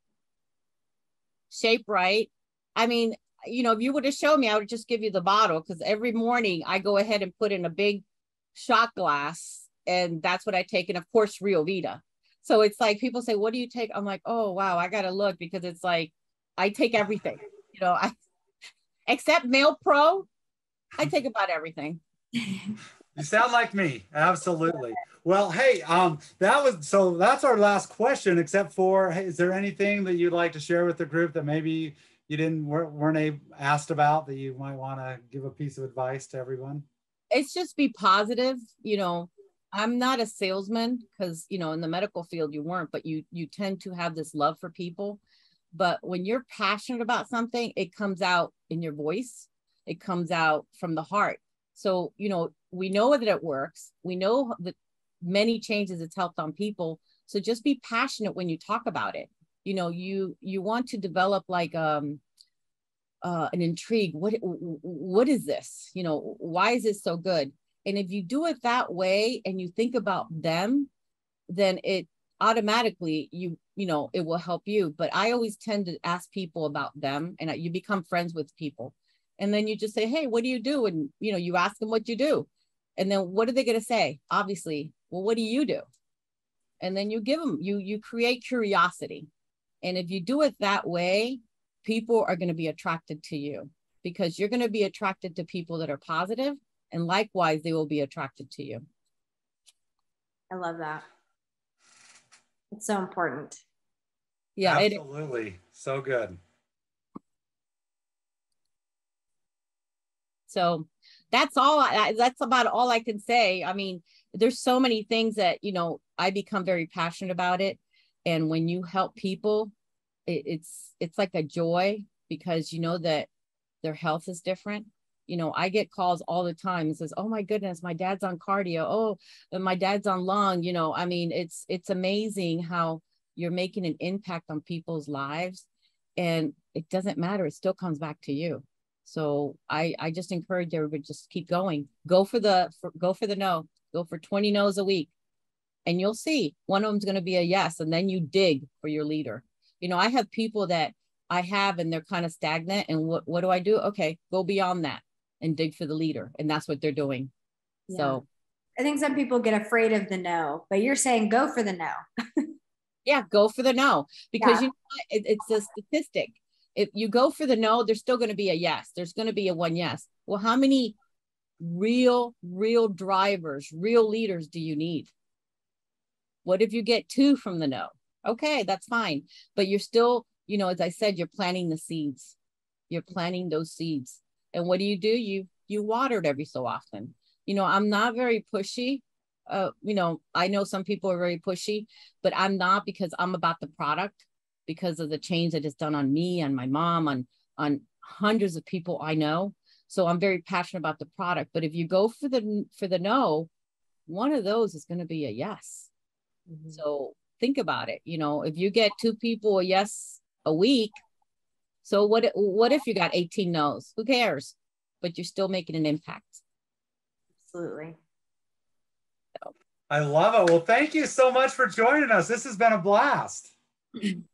ShapeRite. I mean, you know, if you would have shown me, I would just give you the bottle because every morning I go ahead and put in a big shot glass and that's what I take. And of course, RioVida. So it's like people say, What do you take? I'm like, Oh, wow, I got to look because it's like I take everything, you know, I except MalePro, I take about everything. You sound like me. Absolutely. Well, hey, um, that was so that's our last question, except for hey, is there anything that you'd like to share with the group that maybe you didn't weren't asked about that you might want to give a piece of advice to everyone? It's just be positive. You know, I'm not a salesman because you know in the medical field you weren't, but you you tend to have this love for people. But when you're passionate about something, it comes out in your voice. It comes out from the heart. So you know we know that it works. We know that many changes it's helped on people. So just be passionate when you talk about it. You know, you you want to develop like um uh, an intrigue. What what is this? You know, why is this so good? And if you do it that way and you think about them, then it automatically you you know it will help you. But I always tend to ask people about them, and you become friends with people, and then you just say, "Hey, what do you do?" And you know, you ask them what you do, and then what are they going to say? Obviously, well, what do you do? And then you give them you you create curiosity, and if you do it that way, people are going to be attracted to you because you're going to be attracted to people that are positive and likewise they will be attracted to you. I love that. It's so important. Yeah absolutely. It, so good. So that's all I, that's about all i can say. I mean there's so many things that you know i become very passionate about it and when you help people it, it's it's like a joy because you know that their health is different. You know i get calls all the time and says oh my goodness my dad's on cardio. Oh uh, my dad's on lung. You know i mean it's it's amazing how you're making an impact on people's lives and it doesn't matter. It still comes back to you. So i i just encourage everybody just keep going. Go for the for, go for the no. Go for 20 no's a week and you'll see one of them's going to be a yes and then you dig for your leader you know i have people that i have and they're kind of stagnant and what, what do i do okay go beyond that and dig for the leader. And that's what they're doing. Yeah. So I think some people get afraid of the no, but you're saying go for the no. yeah, go for the no because yeah. you know it, it's a statistic. If you go for the no, there's still going to be a yes. There's going to be a one yes. Well, how many real, real drivers, real leaders do you need? What if you get two from the no? Okay, that's fine. But you're still, you know, as I said, you're planting the seeds. You're planting those seeds. And what do you do? You you water it every so often. You know, I'm not very pushy. Uh, you know, I know some people are very pushy, but I'm not because I'm about the product because of the change that is done on me, and my mom, on on hundreds of people I know. So I'm very passionate about the product. But if you go for the for the no, one of those is going to be a yes. Mm-hmm. So think about it. You know, if you get two people a yes a week, so what what if you got 18 no's? Who cares? But you're still making an impact. Absolutely. So. I love it. Well, thank you so much for joining us. This has been a blast.